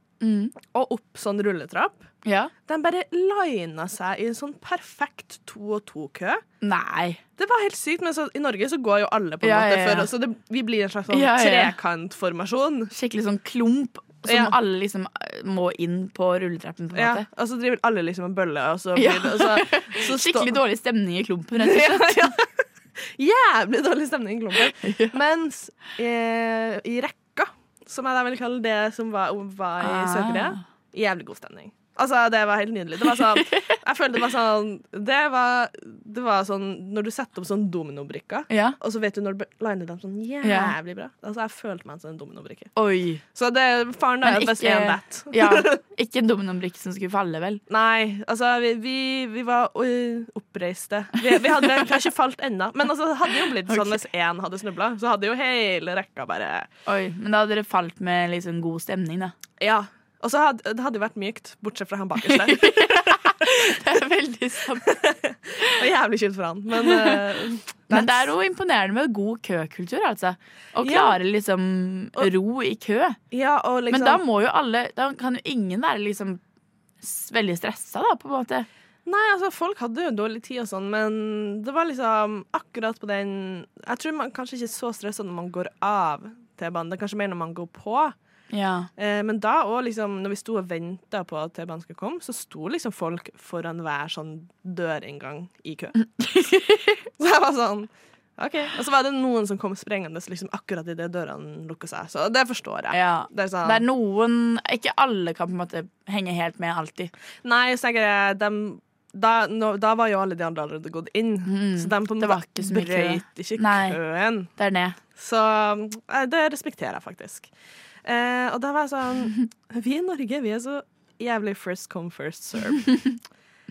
Mm. og opp sånn rulletrapp, Ja. de bare lina seg i en sånn perfekt to og to-kø. Nei. Det var helt sykt, men så, i Norge så går jo alle på en Ja, måte ja, ja. før, så det, vi blir en slags sånn Ja, ja. trekantformasjon. Skikkelig sånn klump som Ja. alle liksom må inn på rulletrappen, på en Ja, måte. og så driver alle liksom en bølle, og så blir Ja. det og så, så stå- Skikkelig dårlig stemning i klumpen, rett og slett. Ja, ja. Jævlig dårlig stemning i klumpen. Mens eh, i rekka, som jeg da vil kalle det som var, var i Sør-Korea, Ah. jævlig god stemning. Altså, Det var helt nydelig. Det var sånn, jeg følte det var sånn Det var, det var sånn Når du setter opp sånn dominobrikker, Ja. og så vet du når du liner dem sånn jævlig bra Altså, Jeg følte meg som en dominobrikke. Oi. Så det, faren Men er jo best ikke- en that. Ja. Ikke en dominobrikke som skulle falle, vel? Nei, altså vi, vi, vi var ø, oppreiste. Vi, vi hadde vi har ikke falt ennå. Men altså, det hadde jo blitt sånn hvis én hadde snubla, så hadde jo hele rekka bare Oi. Men da hadde dere falt med liksom god stemning, da. Ja. Og så hadde det hadde jo vært mykt, bortsett fra han bakerst der. Det er veldig sant. Og jævlig kjipt for han. Men eh, ø, Men det er jo imponerende med god køkultur, altså. Å Ja. klare liksom ro i kø. Ja, og liksom Men da må jo alle Da kan jo ingen være liksom s- veldig stressa, da, på en måte. Nei, altså, folk hadde jo dårlig tid og sånn, men det var liksom akkurat på den Jeg tror man kanskje ikke er så stressa når man går av T-banen, det er kanskje mer når man går på. Ja. Eh, men da òg, liksom, når vi sto og venta på at T-banen skulle komme, så sto liksom folk foran hver sånn dørinngang i kø. så jeg var sånn OK. Og så var det noen som kom sprengende liksom, akkurat idet dørene lukka seg. Så det forstår jeg. ja. Det er sånn, Det er noen Ikke alle kan på en måte henge helt med alltid. Nei, så tenker jeg dem, da, nå- da var jo alle de andre allerede gått inn. Så de på en Mm. Det var måte ikke så mye kø. brøyt ikke Nei. køen. Det er det. Så eh, det respekterer jeg faktisk. Eh, og da var jeg sånn Vi i Norge vi er så jævlig first come, first serve.